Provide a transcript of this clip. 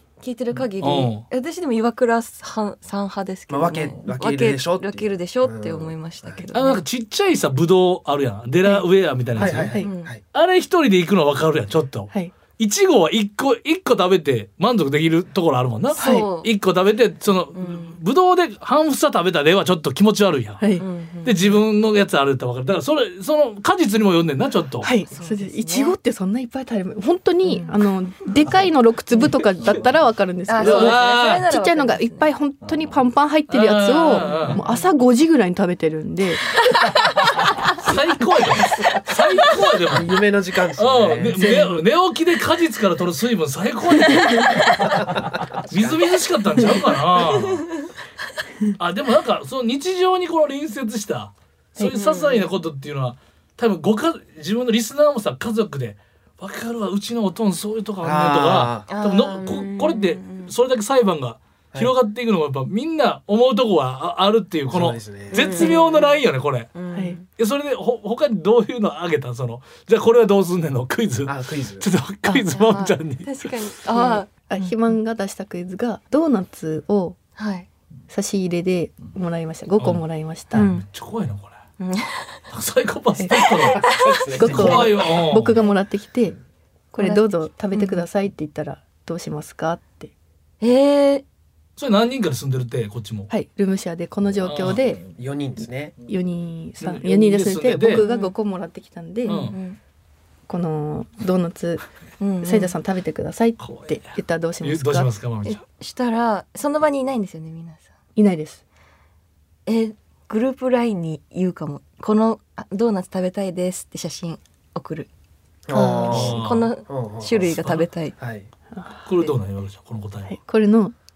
聞いてる限りうん、私でも岩倉さんさん派ですけど、ねまあ分け分けるでしょっていう分けるでしょって思いましたけど、あのなんかちっちゃいさぶどうあるやんデラウェアみたいなやつ、はいはいはい、うんはいあれ一人で行くのは分かるやんちょっと、はいいちごは一個一個食べて満足できるところあるもんな。そう一個食べてその、ぶどうで半房食べた例はちょっと気持ち悪いやん。はい、うんうんで自分のやつあるってわかる。だからそれその果実にもよんねんなちょっと。はい、そうそれでですねいちごってそんないっぱい食べる本当に、あのでかいの6粒とかだったらわかるんですあけそうですねそれどあーなら分かりますねちっちゃいのがいっぱい本当にパンパン入ってるやつあーをもう朝5時ぐらいに食べてるんで最高やで。最高やで。もう夢の時間ですようん、ね。ね寝寝起きで果実から取る水分最高やで。みずみずしかったんちゃうかな。あでもなんかその日常にこの隣接したそういう些細なことっていうのは多分ご家自分のリスナーもさ家族で「分かるわうちのおとんそういうとこあんねん」とか多あー分のここれってそれだけ裁判が広がっていくのもやっぱみんな思うとこはああるっていうこそうのですね絶妙なラインよねこれ。うんはいえそれでほ他にどういうのあげたんそのじゃあこれはどうすんねんのクイズあクイズちょっとクイズもんちゃんに確かにああ肥満が出したクイズがドーナツをあはい、差し入れでもらいました5個もらいました、めっちゃ怖いなこれ、サイコパステストの 5個怖いわうん僕がもらってきて「これこれどうぞ食べてください」って言ったら「どうしますか?」ってえー、それ何人かで住んでるってこっちも、はいルームシェアでこの状況で4人ですね。 4人さんうん4人で住んででて僕が5個もらってきたんで、うんうんこのドーナツうん斉田んさん食べてくださいって言ったらどうしえますどうしかますかまみちゃんしたらその場にいないんですよね皆さんいないですえーグループラインに言うかもこのあドーナツ食べたいですって写真送るーこの種類が食べたいはい。これどうなんわけじゃんこの答えは、はいこれの